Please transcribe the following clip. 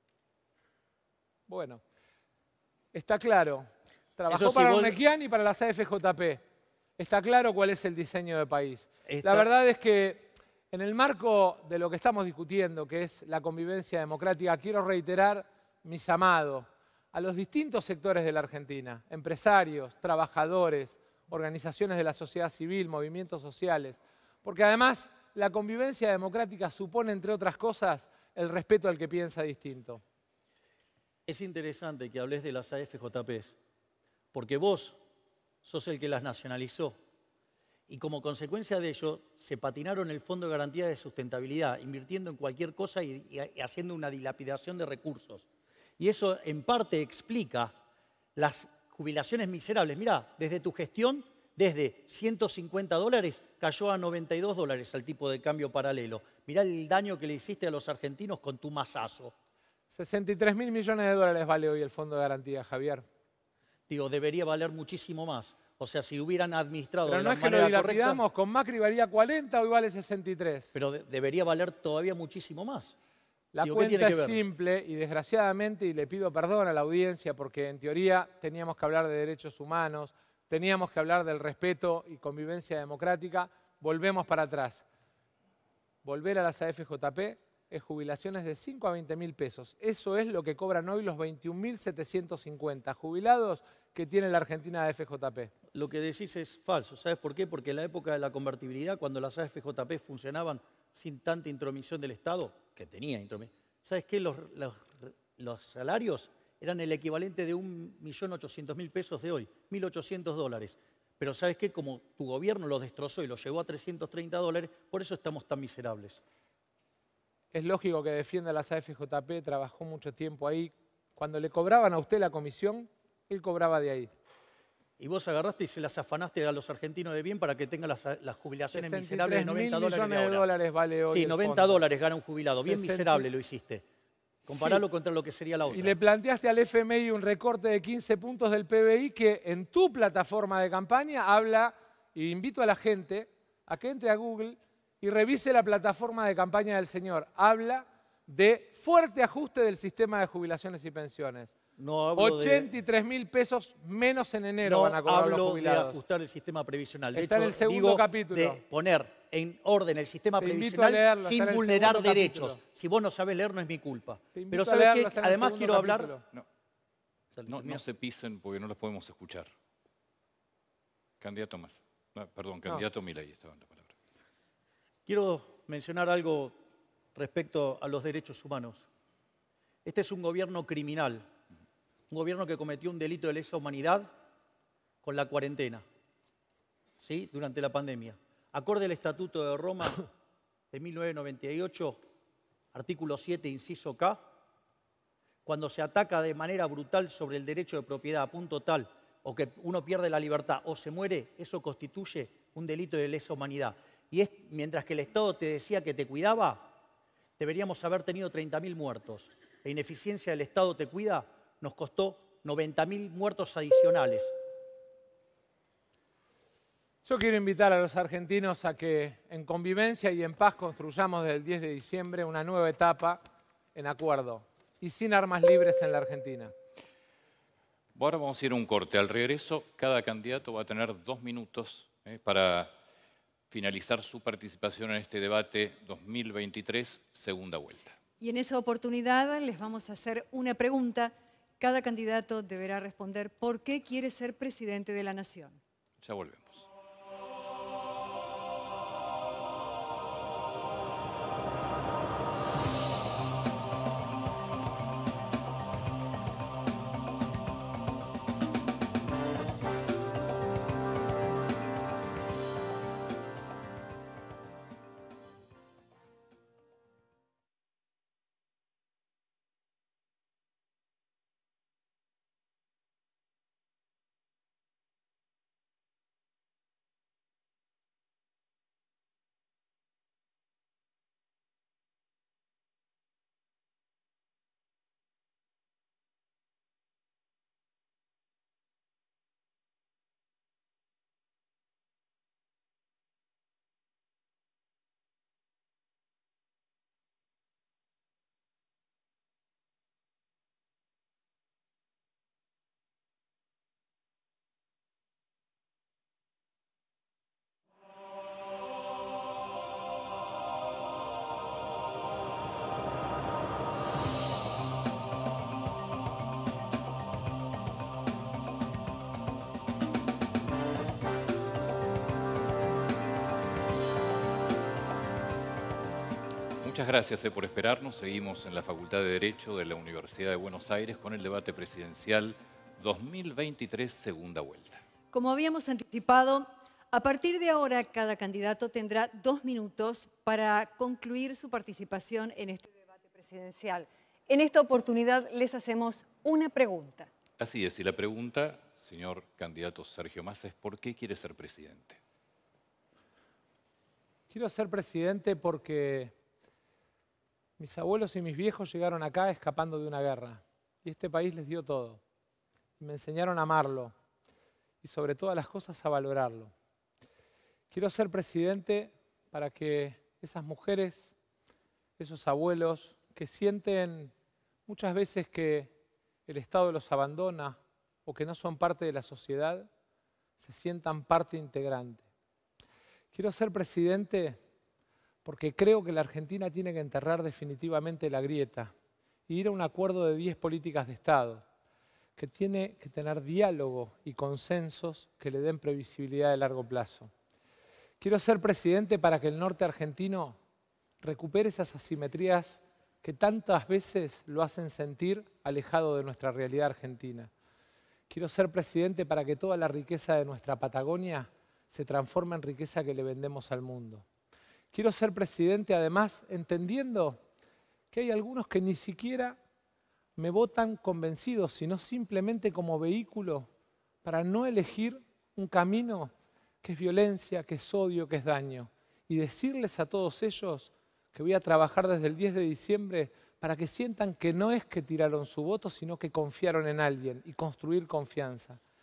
Bueno, está claro. Trabajó para vos... y para la AFJP. Está claro cuál es el diseño de país. La verdad es que en el marco de lo que estamos discutiendo, que es la convivencia democrática, quiero reiterar mi llamado a los distintos sectores de la Argentina, empresarios, trabajadores, organizaciones de la sociedad civil, movimientos sociales, porque además la convivencia democrática supone, entre otras cosas, el respeto al que piensa distinto. Es interesante que hables de las AFJPs, porque vos sos el que las nacionalizó. Y como consecuencia de ello, se patinaron el Fondo de Garantía de Sustentabilidad, invirtiendo en cualquier cosa y, haciendo una dilapidación de recursos. Y eso en parte explica las jubilaciones miserables. Mirá, desde tu gestión, desde 150 dólares cayó a 92 dólares al tipo de cambio paralelo. Mirá el daño que le hiciste a los argentinos con tu masazo. 63 mil millones de dólares vale hoy el Fondo de Garantía, Javier. Digo, debería valer muchísimo más. O sea, si hubieran administrado Pero no es que lo dilapidamos, con Macri valía 40, hoy vale 63. Pero debería valer todavía muchísimo más. La cuenta es simple y desgraciadamente, y le pido perdón a la audiencia porque en teoría teníamos que hablar de derechos humanos, teníamos que hablar del respeto y convivencia democrática, volvemos para atrás. Volver a las AFJP es jubilaciones de 5 a 20 mil pesos. Eso es lo que cobran hoy los 21.750 jubilados que tiene la Argentina de FJP. Lo que decís es falso. ¿Sabes por qué? Porque en la época de la convertibilidad, cuando las AFJP funcionaban sin tanta intromisión del Estado, que tenía intromisión, ¿sabes qué? Los, los, salarios eran el equivalente de 1.800.000 pesos de hoy, 1.800 dólares. Pero ¿sabes qué? Como tu gobierno los destrozó y los llevó a 330 dólares, por eso estamos tan miserables. Es lógico que defienda las AFJP, trabajó mucho tiempo ahí. Cuando le cobraban a usted la comisión, él cobraba de ahí. Y vos agarraste y se las afanaste a los argentinos de bien para que tengan las, jubilaciones miserables de 90 dólares. millones de, dólares vale hoy. Sí, 90 dólares gana un jubilado. Bien miserable lo hiciste. Comparalo contra lo que sería la otra. Y le planteaste al FMI un recorte de 15 puntos del PBI que en tu plataforma de campaña habla, y invito a la gente a que entre a Google y revise la plataforma de campaña del señor. Habla de fuerte ajuste del sistema de jubilaciones y pensiones. No 83 mil pesos menos en enero van a cobrar hablo los jubilados. de ajustar el sistema previsional. Está en el segundo capítulo. De poner en orden el sistema previsional sin vulnerar derechos. Si vos no sabés leer, no es mi culpa. Pero ¿sabes qué? Además quiero hablar... No. No, se pisen porque no los podemos escuchar. Candidato más. perdón, candidato Milei estaba en la palabra. Quiero mencionar algo respecto a los derechos humanos. Este es un gobierno criminal, un gobierno que cometió un delito de lesa humanidad con la cuarentena, ¿sí? durante la pandemia. Acorde al Estatuto de Roma de 1998, artículo 7, inciso K, cuando se ataca de manera brutal sobre el derecho de propiedad a punto tal o que uno pierde la libertad o se muere, eso constituye un delito de lesa humanidad. Y es, mientras que el Estado te decía que te cuidaba, deberíamos haber tenido 30.000 muertos. La ineficiencia del Estado te cuida nos costó 90.000 muertos adicionales. Yo quiero invitar a los argentinos a que en convivencia y en paz construyamos desde el 10 de diciembre una nueva etapa en acuerdo y sin armas libres en la Argentina. Ahora vamos a ir a un corte. Al regreso, cada candidato va a tener dos minutos eh, para finalizar su participación en este debate 2023, segunda vuelta. Y en esa oportunidad les vamos a hacer una pregunta. Cada candidato deberá responder por qué quiere ser presidente de la Nación. Ya volvemos. Muchas gracias eh, por esperarnos. Seguimos en la Facultad de Derecho de la Universidad de Buenos Aires con el debate presidencial 2023, segunda vuelta. Como habíamos anticipado, a partir de ahora cada candidato tendrá dos minutos para concluir su participación en este debate presidencial. En esta oportunidad les hacemos una pregunta. Así es, y la pregunta, señor candidato Sergio Massa, es ¿por qué quiere ser presidente? Quiero ser presidente porque mis abuelos y mis viejos llegaron acá escapando de una guerra y este país les dio todo. Me enseñaron a amarlo y sobre todas las cosas a valorarlo. Quiero ser presidente para que esas mujeres, esos abuelos que sienten muchas veces que el Estado los abandona o que no son parte de la sociedad, se sientan parte integrante. Quiero ser presidente porque creo que la Argentina tiene que enterrar definitivamente la grieta y ir a un acuerdo de 10 políticas de Estado, que tiene que tener diálogo y consensos que le den previsibilidad de largo plazo. Quiero ser presidente para que el norte argentino recupere esas asimetrías que tantas veces lo hacen sentir alejado de nuestra realidad argentina. Quiero ser presidente para que toda la riqueza de nuestra Patagonia se transforme en riqueza que le vendemos al mundo. Quiero ser presidente además entendiendo que hay algunos que ni siquiera me votan convencidos, sino simplemente como vehículo para no elegir un camino que es violencia, que es odio, que es daño. Y decirles a todos ellos que voy a trabajar desde el 10 de diciembre para que sientan que no es que tiraron su voto, sino que confiaron en alguien y construir confianza.